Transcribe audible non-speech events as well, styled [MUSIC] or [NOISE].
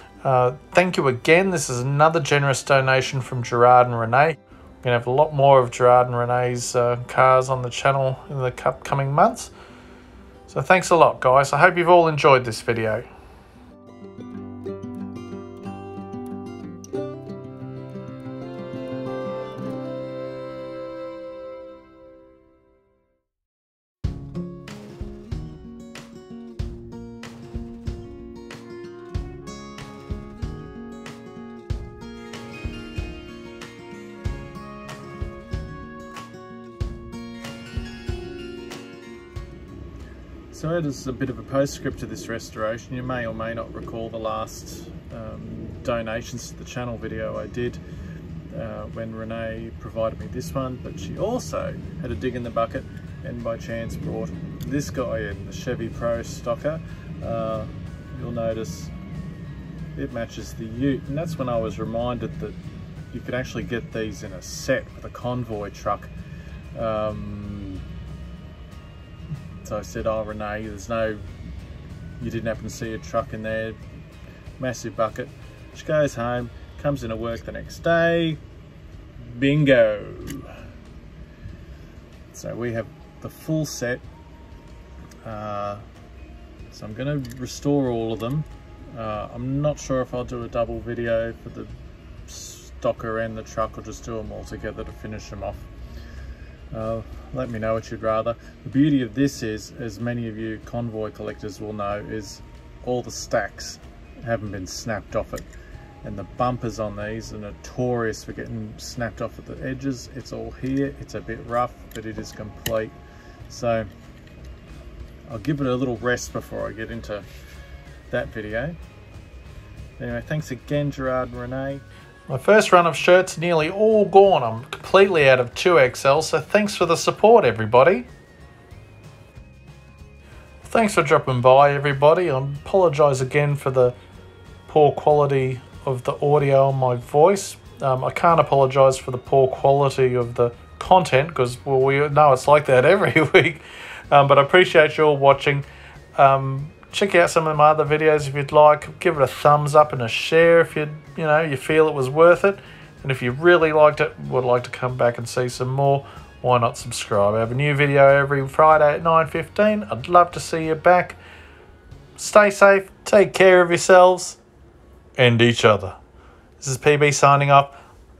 Uh, thank you again. This is another generous donation from Gerard and Renee. We're going to have a lot more of Gerard and Renee's uh, cars on the channel in the upcoming months. So thanks a lot, guys. I hope you've all enjoyed this video. So this is a bit of a postscript to this restoration. You may or may not recall the last um, donations to the channel video I did uh, when Renee provided me this one, but she also had a dig in the bucket and by chance brought this guy in, the Chevy Pro Stocker. Uh, you'll notice it matches the ute and that's when I was reminded that you could actually get these in a set with a convoy truck. Um, so I said, oh Renee, there's no, you didn't happen to see a truck in there, massive bucket. She goes home, comes into work the next day, bingo. So we have the full set. Uh, so I'm going to restore all of them. Uh, I'm not sure if I'll do a double video for the stocker and the truck or just do them all together to finish them off. Uh, let me know what you'd rather. The beauty of this is, as many of you convoy collectors will know, is all the stacks haven't been snapped off it. And the bumpers on these are notorious for getting snapped off at the edges. It's all here, it's a bit rough, but it is complete. So I'll give it a little rest before I get into that video. Anyway, thanks again Gerard and Renee. My first run of shirts nearly all gone. I'm completely out of 2XL, so thanks for the support, everybody. Thanks for dropping by, everybody. I apologise again for the poor quality of the audio on my voice. Um, I can't apologise for the poor quality of the content because well, we know it's like that [LAUGHS] every week. Um, but I appreciate you all watching. Um, check out some of my other videos if you'd like. Give it a thumbs up and a share if you you know you feel it was worth it. And if you really liked it, would like to come back and see some more, why not subscribe? I have a new video every Friday at 9.15. I'd love to see you back. Stay safe, take care of yourselves. and each other. This is PB signing off.